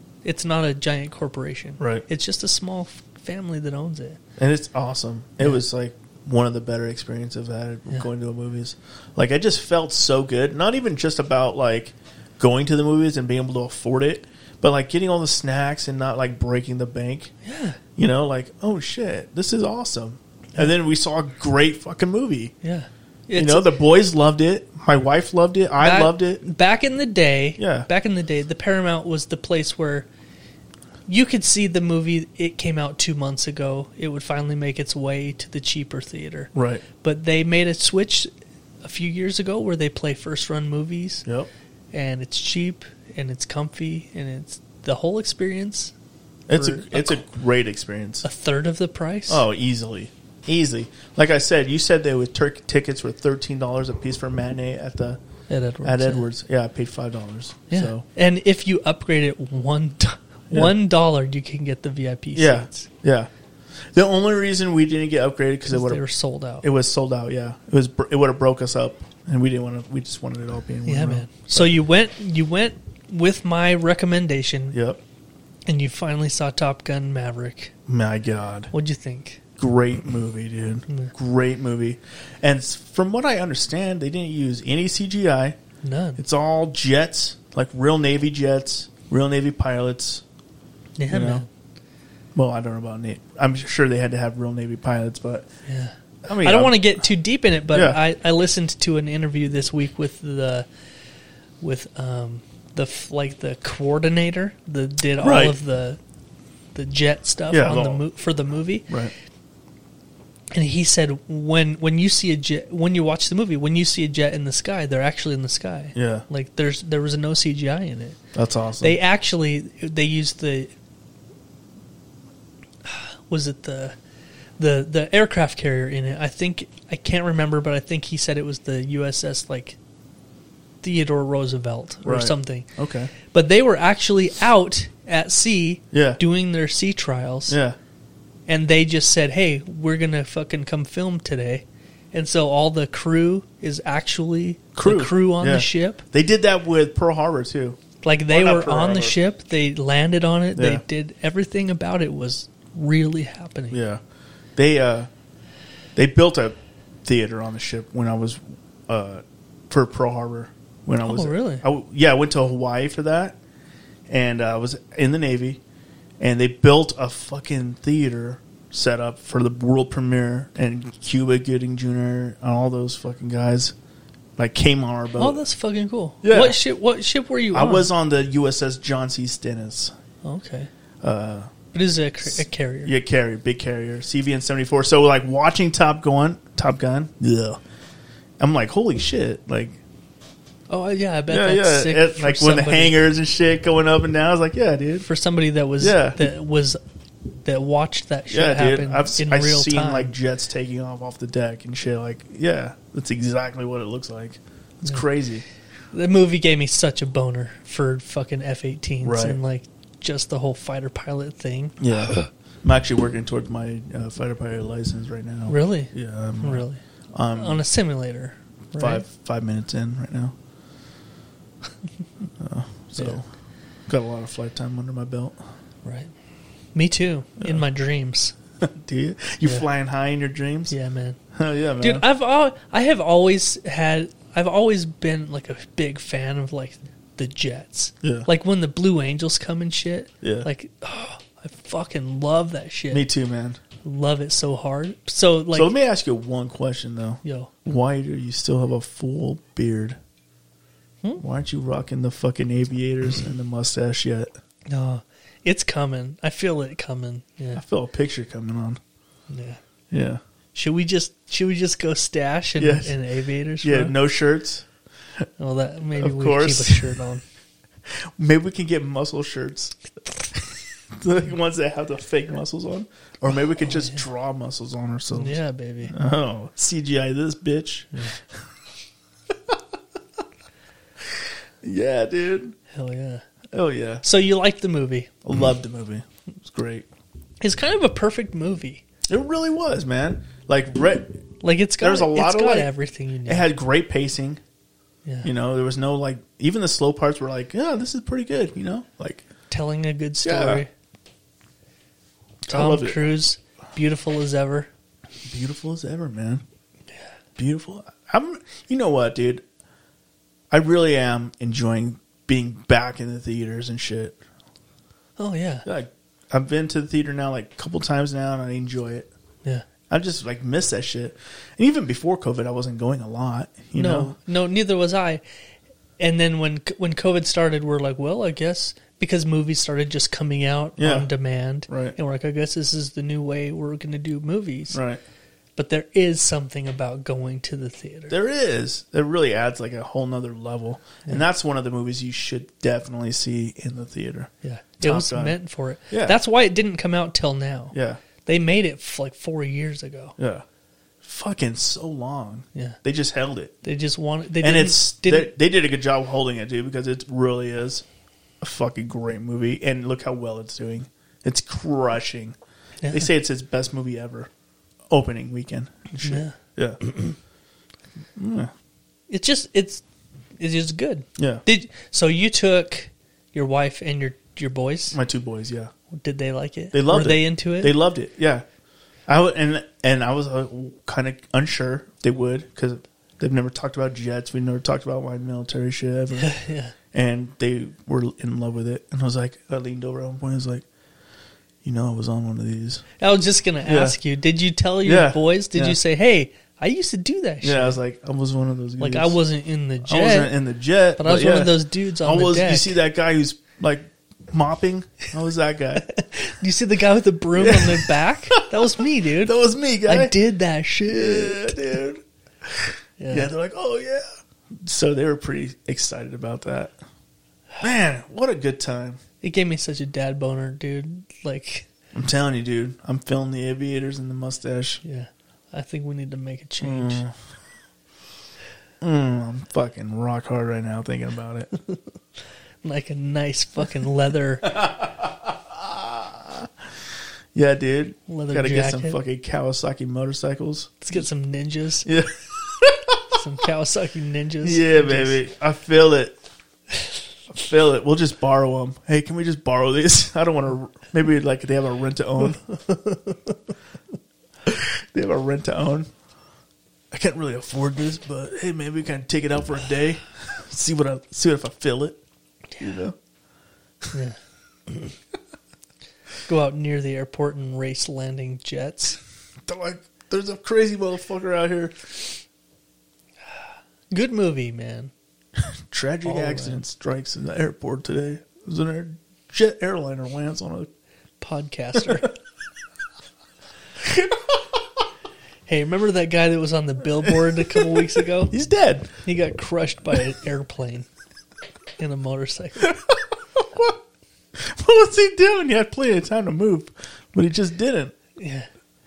It's not a giant corporation. Right. It's just a small f- family that owns it. And it's awesome. It was like one of the better experiences I've had Yeah. going to the movies. Like I just felt so good. Not even just about like going to the movies and being able to afford it, but like getting all the snacks and not like breaking the bank. Yeah. You know, like oh shit, this is awesome. And then we saw a great fucking movie. Yeah. you It's- know, the boys loved it. My wife loved it. I back- loved it. Back in the day, Yeah. Back in the day, the Paramount was the place where you could see the movie. It came out two months ago. It would finally make its way to the cheaper theater. Right. But they made a switch a few years ago where they play first run movies, Yep. and it's cheap and it's comfy and it's the whole experience It's For a a it's a great experience. a third of the price. Oh, easily, easily. Like I said, you said they would Turk tickets were thirteen dollars a piece for a matinee at the at Edwards. at yeah. Edwards. Yeah, I paid five dollars. Yeah. So And if you upgrade it one do- Yeah. one dollar, you can get the VIP yeah, seats. yeah. The only reason we didn't get upgraded because it Because would they were have sold out. it was sold out. Yeah, it was br- it would have broke us up, and we didn't want to. We just wanted it all being one Yeah, room. man. So you went you went with my recommendation Yep. and you finally saw Top Gun Maverick. My God. What'd you think? Great movie, dude. Great movie. And s- from what I understand, they didn't use any CGI. None. It's all jets, like real Navy jets, real Navy pilots. Yeah, you know? man. Well, I don't know about Navy. I'm sure they had to have real Navy pilots, but Yeah. I mean, I don't want to get too deep in it, but Yeah. I, I listened to an interview this week with the with um the f- like the coordinator that did all Right. of the the jet stuff Yeah, on the the- mo- for the movie. Right. and he said when when you see a jet when you watch the movie when you see a jet in the sky they're actually in the sky Yeah. like there's there was no cgi in it That's awesome. they actually they used the was it the the the aircraft carrier in it i think i can't remember but i think he said it was the uss like theodore roosevelt or Right. something okay. but they were actually out at sea Yeah. doing their sea trials Yeah. and they just said, "Hey, we're gonna fucking come film today," and so all the crew is actually Crew. the crew on Yeah. the ship. They did that with Pearl Harbor too. Like they Well, not were Pearl on the Harbor. ship, they landed on it, they Yeah. did everything about it was really happening. Yeah. They uh they built a theater on the ship when I was uh for Pearl Harbor when I was. really? I w- yeah, I went to Hawaii for that, and uh, I was in the Navy, and they built a fucking theater set up for the world premiere, and Cuba Gooding Jr. and all those fucking guys like came on our boat. Oh, that's fucking cool. Yeah. What ship? What ship were you? I on? was on the USS John C. Stennis. okay. but is it a, ca- a carrier? uh, Yeah, carrier, big carrier, CVN seventy four. So like watching Top Gun, Top Gun. Yeah, I'm like, holy shit! Like, Oh yeah, I bet yeah, that's yeah. sick. It- for like when the somebody- hangers and shit going up and down. I was like, yeah, dude. for somebody that was Yeah. that was that watched that shit Yeah, happen dude. I've, s- in I've real seen time. like jets taking off off the deck and shit. Like, yeah, that's exactly what it looks like. It's crazy. the movie gave me such a boner for fucking F-18s Right. and like just the whole fighter pilot thing. Yeah. I'm actually working towards my uh, fighter pilot license right now. Really, Yeah, I'm really, on a simulator. right? Mm-hmm. five five minutes in right now. Uh, so, Yeah. got a lot of flight time under my belt. right? Me too. In my dreams. Do you? You Yeah. flying high in your dreams? Yeah, man. Hell yeah, man. Dude, I've al- I have always had I've always been like a big fan of like the Jets. Yeah. Like when the Blue Angels come and shit. Yeah. Like oh, I fucking love that shit. Me too, man. Love it so hard. So like so let me ask you one question though. yo, Why do you still have a full beard? Hmm? Why aren't you rocking the fucking aviators and the mustache yet? no. It's coming. I feel it coming. Yeah. I feel a picture coming on. Yeah. Yeah. Should we just should we just go stash and, Yes. and aviators? Yeah, bro? no shirts. Well, that maybe Of we course. keep a shirt on. Maybe we can get muscle shirts. the ones that have the fake muscles on. Or maybe we could just draw muscles on ourselves. Oh, Yeah, baby. Oh, CGI this bitch. yeah, dude. Hell yeah. Oh yeah. So you liked the movie? I loved the movie. It was great. It's kind of a perfect movie. It really was, man. Like re- Like it's got There's a lot it's of, got like- everything you need. it had great pacing. yeah. You know, there was no like even the slow parts were like, yeah, this is pretty good, you know? Like telling a good Yeah. story. I Tom loved it. Cruise, beautiful as ever. beautiful as ever, man. Beautiful. I'm you know what, dude? I really am enjoying being back in the theaters and shit. Oh yeah, Like I've been to the theater now like a couple times now and I enjoy it. yeah. I just like miss that shit. And even before COVID, I wasn't going a lot. You no, know, no, neither was I. And then when when COVID started, we're like, well, I guess because movies started just coming out Yeah. on demand, Right. And we're like, I guess this is the new way we're going to do movies, right? But there is something about going to the theater. There is. It really adds like a whole nother level, and that's one of the movies you should definitely see in the theater. yeah, it Top was Gun. meant for it. Yeah. That's why it didn't come out till now. Yeah, They made it f- like four years ago. yeah. Fucking so long. Yeah. they just held it, They just wanted. They and didn't, it's didn't they, they did a good job holding it, dude, because it really is a fucking great movie, and look how well it's doing. It's crushing. Yeah. They say it's its best movie ever. Opening weekend. Shit. Yeah. yeah. it's just it's it's just good. Yeah. Did so you took your wife and your your boys? My two boys, yeah. Did they like it? They loved Were it. they into it? They loved it. Yeah. I w- and and I was uh, kind of unsure they would cuz they've never talked about jets. We've never talked about wide military shit ever. yeah. And they were in love with it. And I was like I leaned over at one point I was like you know I was on one of these. I was just gonna Yeah. ask you. Did you tell your Yeah. boys? Did Yeah. you say, "Hey, I used to do that shit. Yeah, I was like I was one of those Like dudes. I wasn't in the I jet, wasn't in the jet, but I was one yeah. of those dudes I on was the deck. you see that guy who's like mopping? I was that guy. You see the guy with the broom on the back? That was me, dude. that was me, guy. I did that shit. Yeah, dude. Yeah. Yeah, they're like, oh yeah. So they were pretty excited about that. Man, what a good time! It gave me such a dad boner, dude. Like, I'm telling you, dude. I'm feeling the aviators and the mustache. yeah. I think we need to make a change. Mm, I'm fucking rock hard right now thinking about it. Like a nice fucking leather Yeah, dude. Leather Gotta get some jacket. fucking Kawasaki motorcycles. Let's get some ninjas. Yeah. some Kawasaki ninjas. Yeah, baby. I feel it. I feel it. We'll just borrow them. Hey, can we just borrow these? I don't want to. Maybe like they have a rent to own. they have a rent to own. I can't really afford this, but hey, maybe we can take it out for a day, see what I see if I feel it. You know, Yeah. Go out near the airport and race landing jets. They're like there's a crazy motherfucker out here. Good movie, man. Tragic All accident strikes in the airport today. It was an air, jet airliner lands on a Podcaster. hey, remember that guy that was on the billboard a couple weeks ago? He's dead. He got crushed by an airplane in a motorcycle. What was he doing? He had plenty of time to move, but he just didn't. Yeah.